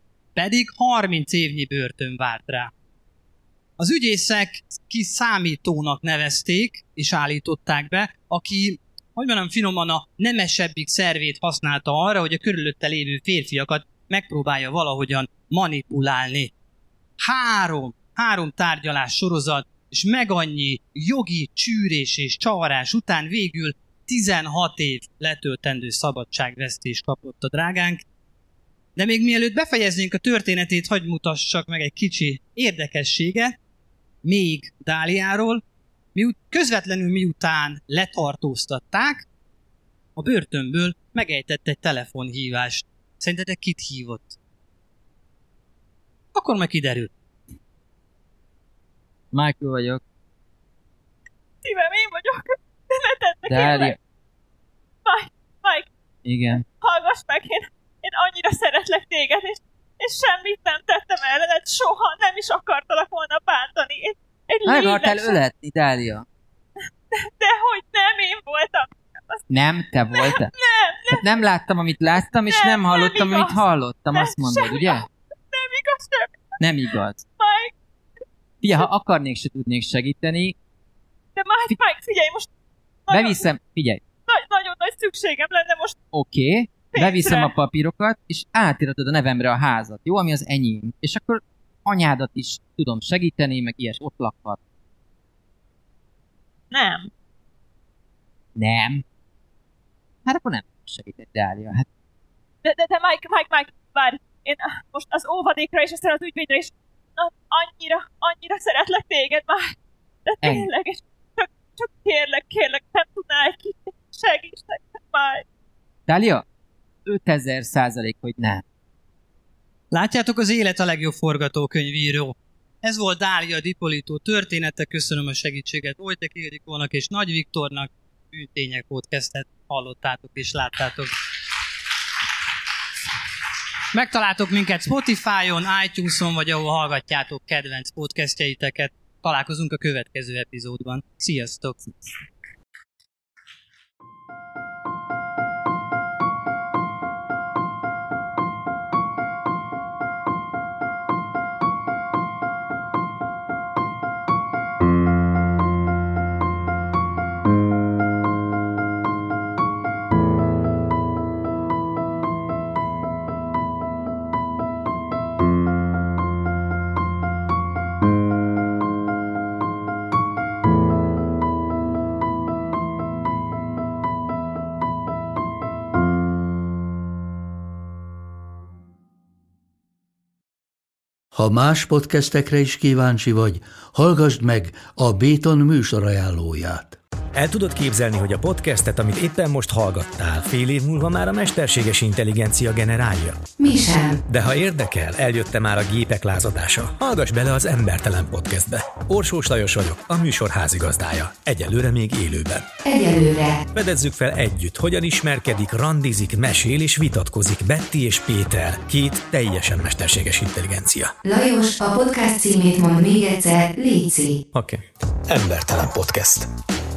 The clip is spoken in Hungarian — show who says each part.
Speaker 1: Pedig 30 évnyi börtön várt rá. Az ügyészek kiszámítónak nevezték, és állították be, aki, hogy mondjam finoman, a nemesebbik szervét használta arra, hogy a körülötte lévő férfiakat megpróbálja valahogyan manipulálni. Három, három tárgyalás sorozat, és meg annyi jogi csűrés és csavarás után végül 16 év letöltendő szabadságvesztés kapott a drágánk, de még mielőtt befejeznénk a történetét, hagyd mutassak meg egy kicsi érdekességet, még Dáliáról, miut, közvetlenül miután letartóztatták, a börtönből megejtett egy telefonhívást. Szerintetek kit hívott? Akkor meg kiderül.
Speaker 2: Michael vagyok.
Speaker 3: Szívem, én vagyok. Ne tedd meg,
Speaker 2: Dália.
Speaker 3: Mike, Mike,
Speaker 2: Igen.
Speaker 3: hallgass meg, én, én annyira szeretlek téged, és, és semmit nem tettem ellened, soha nem is akartalak volna bántani. Én, egy
Speaker 2: Meg akartál
Speaker 3: lélek sem-
Speaker 2: öletni, Dália.
Speaker 3: De hogy nem én voltam.
Speaker 2: Nem, te voltál.
Speaker 3: Nem,
Speaker 2: Hát nem láttam, amit láttam, és
Speaker 3: Nem,
Speaker 2: nem hallottam,
Speaker 3: nem
Speaker 2: amit hallottam,
Speaker 3: Nem,
Speaker 2: azt mondod,
Speaker 3: semmi.
Speaker 2: ugye?
Speaker 3: nem igaz sem.
Speaker 2: Nem igaz.
Speaker 3: Mike,
Speaker 2: Figyelj, ha akarnék, se tudnék segíteni,
Speaker 3: de Mike, Mike, figyelj, most nagyon,
Speaker 2: beviszem, figyelj,
Speaker 3: nagy, nagyon nagy szükségem lenne most
Speaker 2: oké, okay,
Speaker 3: Pénzre.
Speaker 2: beviszem a papírokat, és átiratod a nevemre a házat, jó, ami az enyém. És akkor anyádat is tudom segíteni, meg ilyes, ott lakhat.
Speaker 3: Nem.
Speaker 2: Nem. Hát akkor nem segített, Dália. Hát
Speaker 3: De, de, de Mike, Mike, Mike, várj. Én most az óvadékra és aztán az ügyvédre is na, annyira, annyira szeretlek téged már. De tényleg, és csak, csak kérlek, kérlek, nem tudnál egy kicsit segíts nekem már.
Speaker 2: Dália, 5000 százalék, hogy nem.
Speaker 1: Látjátok, az élet a legjobb forgatókönyvíró. Ez volt Dália Dipolitó története, köszönöm a segítséget Vojtek Ildikónak és Nagy Viktornak, Bűntények podcastet hallottátok és láttátok. Megtaláltok minket Spotify-on, iTunes-on, vagy ahol hallgatjátok kedvenc podcastjeiteket. Találkozunk a következő epizódban. Sziasztok!
Speaker 4: Ha más podcastekre is kíváncsi vagy, hallgassd meg a Béton műsor ajánlóját.
Speaker 5: El tudod képzelni, hogy a podcastet, amit éppen most hallgattál, fél év múlva már a mesterséges intelligencia generálja?
Speaker 6: Mi sem.
Speaker 5: De ha érdekel, eljött már a gépek lázadása. Hallgass bele az Embertelen podcastbe. Orsós Lajos vagyok, a műsor házigazdája. Egyelőre még élőben.
Speaker 6: Egyelőre.
Speaker 5: Fedezzük fel együtt, hogyan ismerkedik, randizik, mesél és vitatkozik Betty és Péter, két teljesen mesterséges intelligencia.
Speaker 6: Lajos, a podcast címét mond még egyszer, Léci.
Speaker 5: Oké. Okay. Embertelen podcast.